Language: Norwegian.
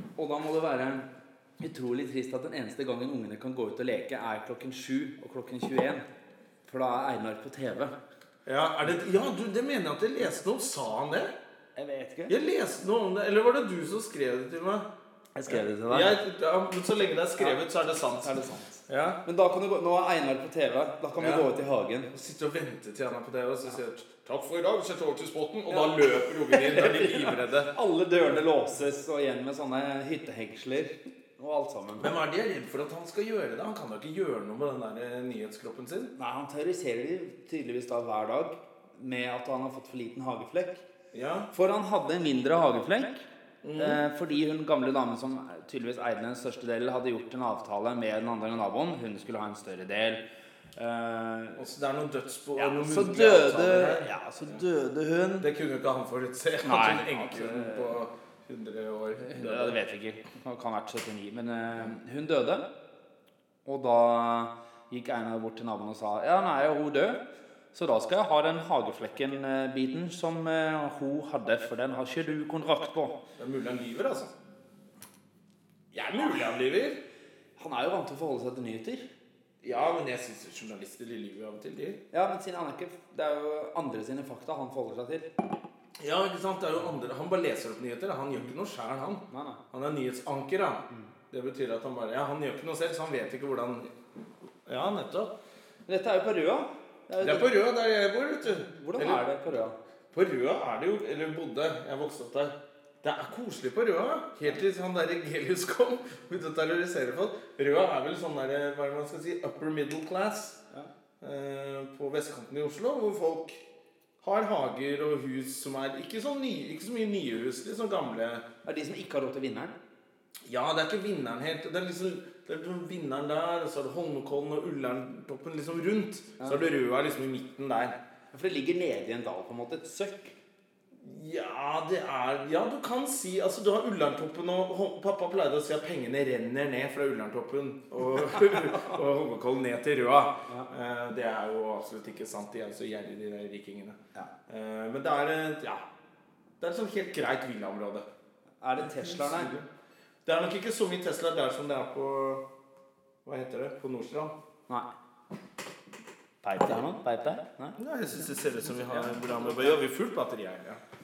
Og da må det være utrolig trist at den eneste gangen ungene kan gå ut og leke, er klokken 7 og klokken 21. For da er Einar på TV. Ja, er det, ja du, det mener jeg at jeg leste noe om. Sa han det? Jeg vet ikke. Jeg leste noe om det. Eller var det du som skrev det til meg? Jeg skrev det til deg. Jeg, ja, men så lenge det er skrevet, så er det sant. Så er det sant. Ja. Men da kan du gå, nå er Einar på TV. Da kan vi Ja. gå ut i hagen. Og sitter og venter til han er på TV og så sier han, 'Takk for i dag', sett over til spotten, og da løper ungene inn. Da er de livredde. Alle dørene låses, og igjen med sånne hyttehengsler og alt sammen. Hvem er de er redd for at han skal gjøre det? Han kan da ikke gjøre noe med den der eh, nyhetskroppen sin? Nei, Han terroriserer de tydeligvis da hver dag med at han har fått for liten hageflekk. Ja. Mm. For han hadde en mindre hageflekk Mhm. eh, fordi hun gamle damen som tydeligvis eide den største delen, hadde gjort en avtale med den andre naboen. Hun skulle ha en større del. Eh, Og så det er noen dødsbo ja, og noen så muntlige døde, avtaler her. ja, så døde hun Det kunne jo ikke han forutse. at Nei, en enkehund at, eh, på 100 år Ja, det døde. vet vi ikke. Det kan ha vært 79. Men eh, hun døde. Og da gikk Einar bort til naboen og sa Ja, nå er jo hun død, så da skal jeg ha den hageflekken-biten som eh, hun hadde, for den har ikke du kontrakt på. Det er mulig han lyver, altså. Ja, mulig han lyver. Han er jo vant til å forholde seg til nyheter. Ja, men jeg syns journalister de lyver av og til, de. Ja, men siden han er ikke Det er jo andre sine fakta han forholder seg til. Ja, ikke sant? Det er jo andre. Han bare leser opp nyheter. Han gjør ikke noe sjæl, han. Nei, nei. Han er nyhetsanker, han. Det betyr at han bare Ja, han gjør ikke noe selv, så han vet ikke hvordan Ja, nettopp. Men dette er jo på Røa. Det er Det jo er på Røa der jeg bor, vet du. Hvordan Eller- er det på Røa? På Røa er det jo Eller bodde. Jeg vokste opp der. Det er koselig på Røa. Helt til han der Gelius kom. Begynte å terrorisere folk. Røa er vel sånn der Hva er det man skal si? Upper middle class. Ja. Eh, på vestkanten i Oslo, hvor folk har hager og hus som er Ikke, sånn ny, ikke så mye nye hus, litt sånn gamle Er det de som ikke har råd til vinneren? Ja, det er ikke vinneren helt. Det er liksom det er liksom vinneren der, og så er det Holmenkollen og Ullerntoppen liksom rundt. Så er det Røa liksom i midten der. For det ligger nede i en dal, på en måte. Et søkk. Ja, det er Ja, du kan si Altså, du har Ullerntoppen og Ho- Pappa pleide å si at pengene renner ned fra Ullerntoppen og, og Holmenkollen ned til Røa. Eh, Det er jo absolutt ikke sant. De er jo så gjerrige, de der rikingene. Ja. Eh, Men det er et Ja. Det er et sånn helt greit villaområde. Er det Tesla der? Det er nok ikke så mye Tesla der som det er på Hva heter det? På Nordstrand. Nei. Peip der nå? Peip der? Nei. Nei, jeg syns det ser ut som vi har bra med Ja, vi har fullt batteri her. Ja.